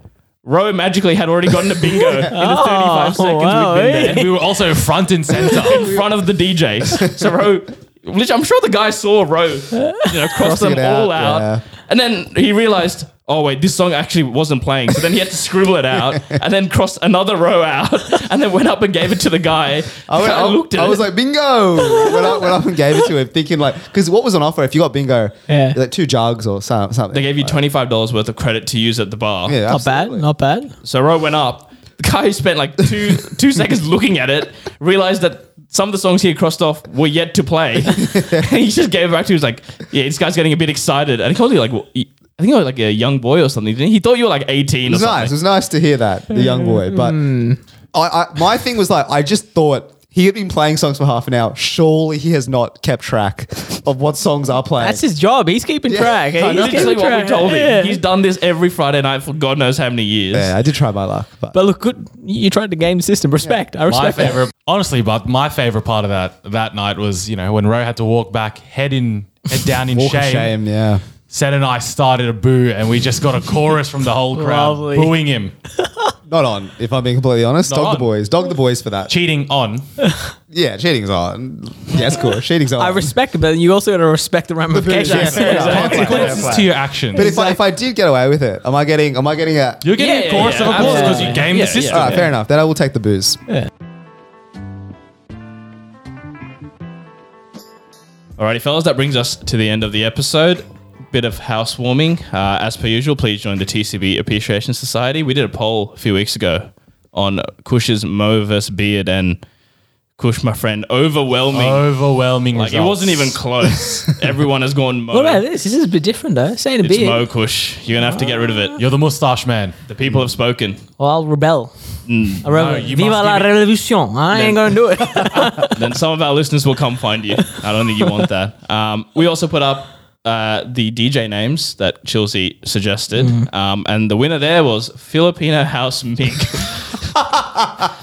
Roe magically had already gotten a bingo in the 35 seconds wow, we'd been eh? there and we were also front and center. in front of the DJs. So Roe, which I'm sure the guy saw Roe, you know, cross Crossing them it all out, out. And then he realized, oh wait, this song actually wasn't playing. So then he had to scribble it out and then crossed another row out and then went up and gave it to the guy. I, went, I I, looked at I it. was like, bingo. Went up, went up and gave it to him, thinking, like, because what was on offer if you got bingo? Yeah. Like two jugs or some, something. they gave you $25 worth of credit to use at the bar. yeah, not bad. absolutely. Not bad. So Ro went up. The guy who spent like two two seconds looking at it realized that some of the songs he had crossed off were yet to play. and he just gave it back to. He was like, "Yeah, this guy's getting a bit excited." And he called you like, wh- he- I think you were like a young boy or something. didn't He He thought you were like eighteen or It was nice. It something. was nice to hear that, the young boy. But Hmm. I, I, my thing was like, I just thought he had been playing songs for half an hour. Surely he has not kept track of what songs are playing. That's his job. He's keeping track. I He's know. keeping Literally what we track. told him. "Oh, Yeah. He's done this every Friday night for God knows how many years. yeah, I did try my luck. But, But look, good. You tried to game the system. Respect. I my respect that. favorite, honestly, but my favorite part of that that night was you know when Ro had to walk back, head in, head down in walk shame. of shame, yeah. Sen and I started a boo, and we just got a chorus from the whole crowd Lovely. booing him, Not on, if I'm being completely honest. Not Dog on. the boys. Dog the boys for that. cheating on. yeah, cheating's on. Yes, cool. Cheating's on. I respect it, but you also got to respect the ramifications. Yeah, fair enough. Yeah. Exactly. Consequences to your actions. But if I, if I did get away with it, am I getting am I getting a You're getting Yeah, a chorus yeah, of applause because absolutely. you game Yeah, the system. yeah. Alright, fair enough. Then I will take the booze. Alrighty, fellas, that brings us to the end of the episode. Bit of housewarming. Uh, as per usual, please join the TCB Appreciation Society. We did a poll a few weeks ago on Kush's Mo versus Beard and Kush, my friend, overwhelming. Oh, Overwhelming like results. it wasn't even close. Everyone has gone mo. What about this? This is a bit different though. Say to It's be. mo Kush. You're gonna have to get rid of it. You're the mustache man. The people have spoken. Or I'll rebel. I rebel. No, you Viva must la give it- revolution. I ain't gonna do it. then some of our listeners will come find you. I don't think you want that. Um, we also put up uh, the DJ names that Chilsey suggested, um, and the winner there was Filipino House Mink.